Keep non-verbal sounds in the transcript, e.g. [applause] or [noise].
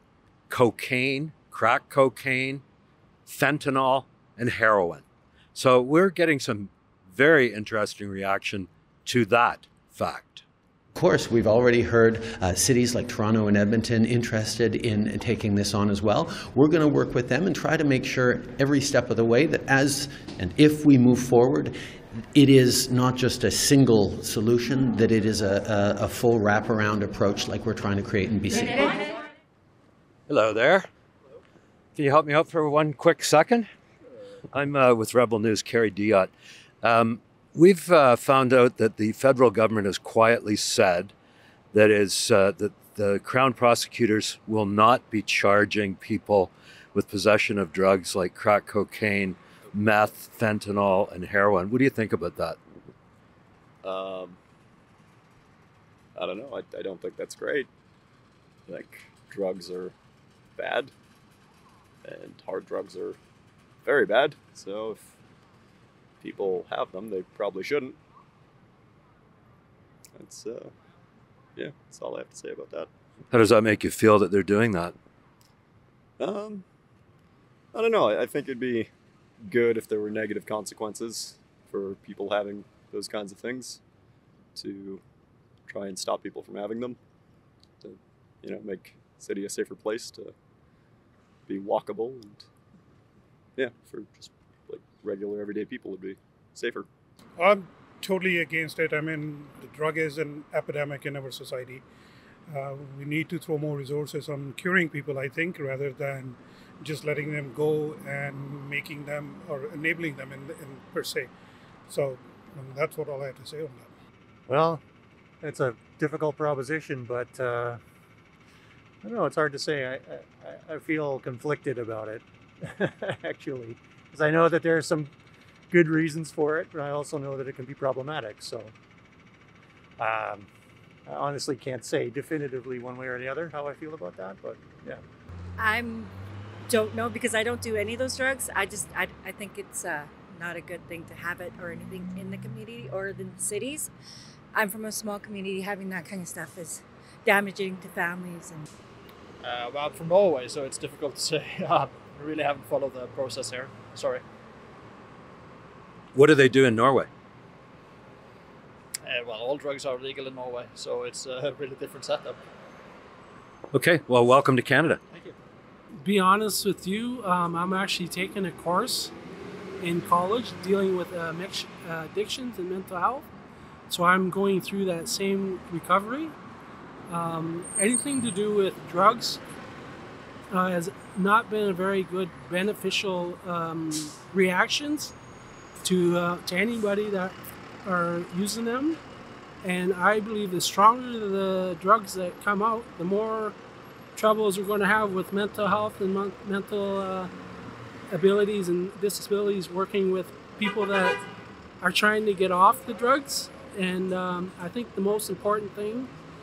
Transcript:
cocaine, crack cocaine, fentanyl, and heroin. So we're getting some very interesting reaction to that fact. Of course, we've already heard uh, cities like Toronto and Edmonton interested in, in taking this on as well. We're going to work with them and try to make sure every step of the way that as and if we move forward, it is not just a single solution, that it is a, a, a full wraparound approach like we're trying to create in BC. Hello there. Can you help me out for one quick second? I'm uh, with Rebel News, Kerry Diotte. Um, we've uh, found out that the federal government has quietly said that is uh, that the Crown prosecutors will not be charging people with possession of drugs like crack cocaine, meth, fentanyl, and heroin. What do you think about that? Um, I don't know. I, I don't think that's great. Like, drugs are bad, and hard drugs are very bad. So if people have them, they probably shouldn't. That's uh, yeah, that's all I have to say about that. How does that make you feel that they're doing that? Um, I don't know. I, I think it'd be good if there were negative consequences for people having those kinds of things to try and stop people from having them. To you know, make city a safer place to be walkable and yeah, for just regular everyday people would be safer. I'm totally against it. I mean, the drug is an epidemic in our society. Uh, we need to throw more resources on curing people, I think, rather than just letting them go and making them or enabling them in, in per se. So that's what all I have to say on that. Well, it's a difficult proposition, but uh, I don't know. It's hard to say. I, I, I feel conflicted about it, [laughs] actually, because I know that there are some good reasons for it, but I also know that it can be problematic. So um, I honestly can't say definitively one way or the other how I feel about that, but yeah. I'm don't know because I don't do any of those drugs. I just I, I think it's uh, not a good thing to have it or anything in the community or the cities. I'm from a small community. Having that kind of stuff is damaging to families and. Uh, well, I'm from Norway, so it's difficult to say. [laughs] I really haven't followed the process here. Sorry. What do they do in Norway? Uh, well, all drugs are legal in Norway, so it's a [laughs] really different setup. Okay, well, welcome to Canada. Thank you. Be honest with you, um, I'm actually taking a course in college dealing with uh, mix, uh, addictions and mental health. So I'm going through that same recovery. Um, anything to do with drugs uh, has not been a very good beneficial um, reactions to uh, to anybody that are using them. And I believe the stronger the drugs that come out, the more troubles we're going to have with mental health and mental uh, abilities and disabilities working with people that are trying to get off the drugs. And um, I think the most important thing